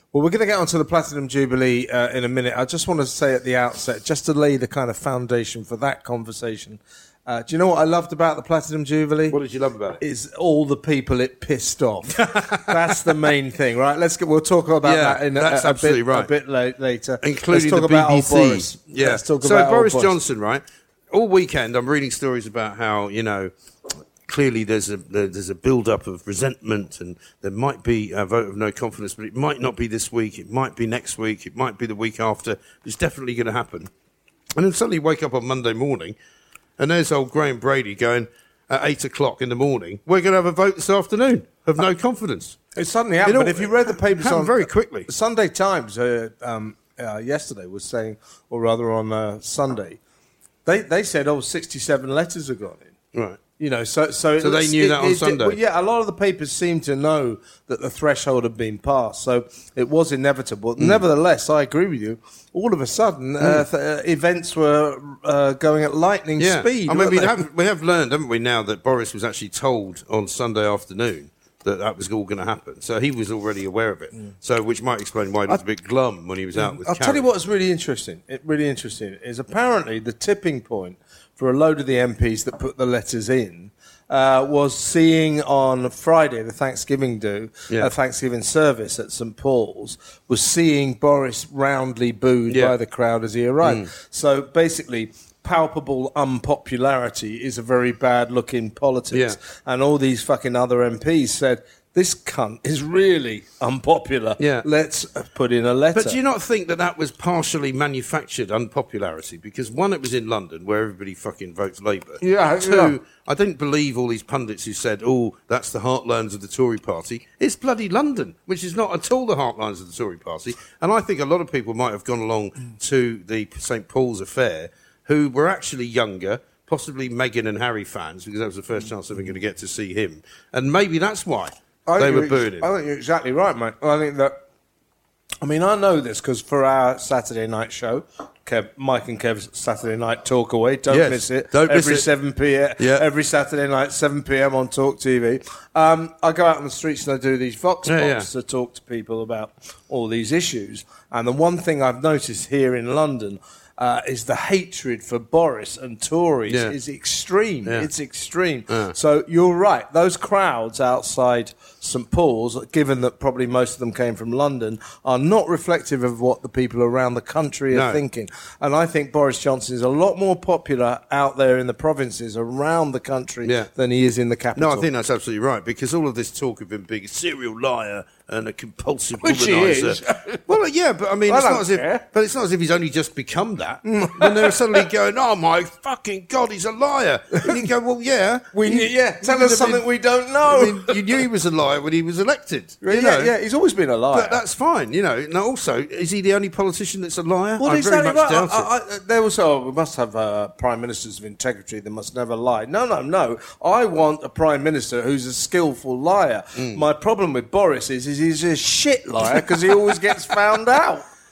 Well, we're going to get onto the Platinum Jubilee uh, in a minute. I just want to say at the outset, just to lay the kind of foundation for that conversation. Uh, do you know what I loved about the Platinum Jubilee? What did you love about it? Is all the people it pissed off. that's the main thing, right? Let's get. We'll talk about Yeah, that in a, that's a, absolutely bit, right. a bit la- later, including Let's talk the BBC. Yeah. Let's talk so about old Boris Boris. Johnson, right? All weekend, I'm reading stories about how you know clearly there's a there- there's a build up of resentment, and there might be a vote of no confidence, but it might not be this week. It might be next week. It might be the week after. It's definitely going to happen. And then suddenly wake up on Monday morning, and there's old Graham Brady going at eight o'clock in the morning. We're going to have a vote this afternoon of no confidence. It suddenly happened. Know, but if you read the papers happened on very quickly. the Sunday Times uh, um, uh, yesterday was saying, or rather on uh, Sunday, they they said, oh, 67 letters have gone in. Right. You know, so so, So they knew that on Sunday? well, yeah, a lot of the papers seem to know that the threshold had been passed, so it was inevitable. Hmm. Nevertheless, I agree with you. All of a sudden, uh, th- uh, events were uh, going at lightning speed. I mean, we they? have, we have learned, haven't we, now that Boris was actually told on Sunday afternoon that that was all going to happen. So he was already aware of it. So, which might explain why he was a bit glum when he was out with I'll tell you what's really interesting. It really interesting is apparently the tipping point for a load of the MPs that put the letters in uh, was seeing on Friday the Thanksgiving do Yeah. uh, Thanksgiving service at St Paul's was seeing Boris roundly booed Yeah. Mm. by the crowd as he arrived. So basically. Palpable unpopularity is a very bad look in politics, Yeah. and all these fucking other MPs said this cunt is really unpopular. Yeah. let's uh, put in a letter. But do you not think that that was partially manufactured unpopularity? Because one, it was in London where everybody fucking votes Labour. Yeah, Two, yeah. I didn't believe all these pundits who said, "Oh, that's the heartlands of the Tory Party." It's bloody London, which is not at all the heartlands of the Tory Party. And I think a lot of people might have gone along to the St Paul's affair who were actually younger. Possibly Meghan and Harry fans, because that was the first chance they were going to get to see him, and maybe that's why I they think were you're ex- I think you're exactly right, mate. I think that. I mean, I know this because for our Saturday night show, Kev, Mike and Kev's Saturday night talk away. Don't Yes, miss it. don't miss every it. seven p.m. Yeah. Every Saturday night, seven p.m. on Talk TV. Um, I go out on the streets and I do these vox Yeah, pops yeah. to talk to people about all these issues. And the one thing I've noticed here in London. Uh, is the hatred for Boris and Tories Yeah. is extreme. Yeah. It's extreme. So you're right. Those crowds outside St Paul's, given that probably most of them came from London, are not reflective of what the people around the country are No. thinking. And I think Boris Johnson is a lot more popular out there in the provinces around the country Yeah. than he is in the capital. No, I think that's absolutely right because all of this talk of him being a serial liar and a compulsive Which womanizer. well, yeah, but I mean, I it's not as if, but it's not as if he's only just become that. and they're suddenly going, "Oh my fucking god, he's a liar," and you go, "Well, yeah, we, you- yeah, tell us something been- we don't know. I mean, you knew he was a liar when he was elected. you yeah, know? yeah, he's always been a liar. But that's fine, you know. Now, also, is he the only politician that's a liar? Well, I exactly very much right. doubt I, it. I, was, oh, we must have uh, prime ministers of integrity that must never lie. No, no, no. I want a prime minister who's a skillful liar. Mm. My problem with Boris is, is he's a shit liar because he always gets found out.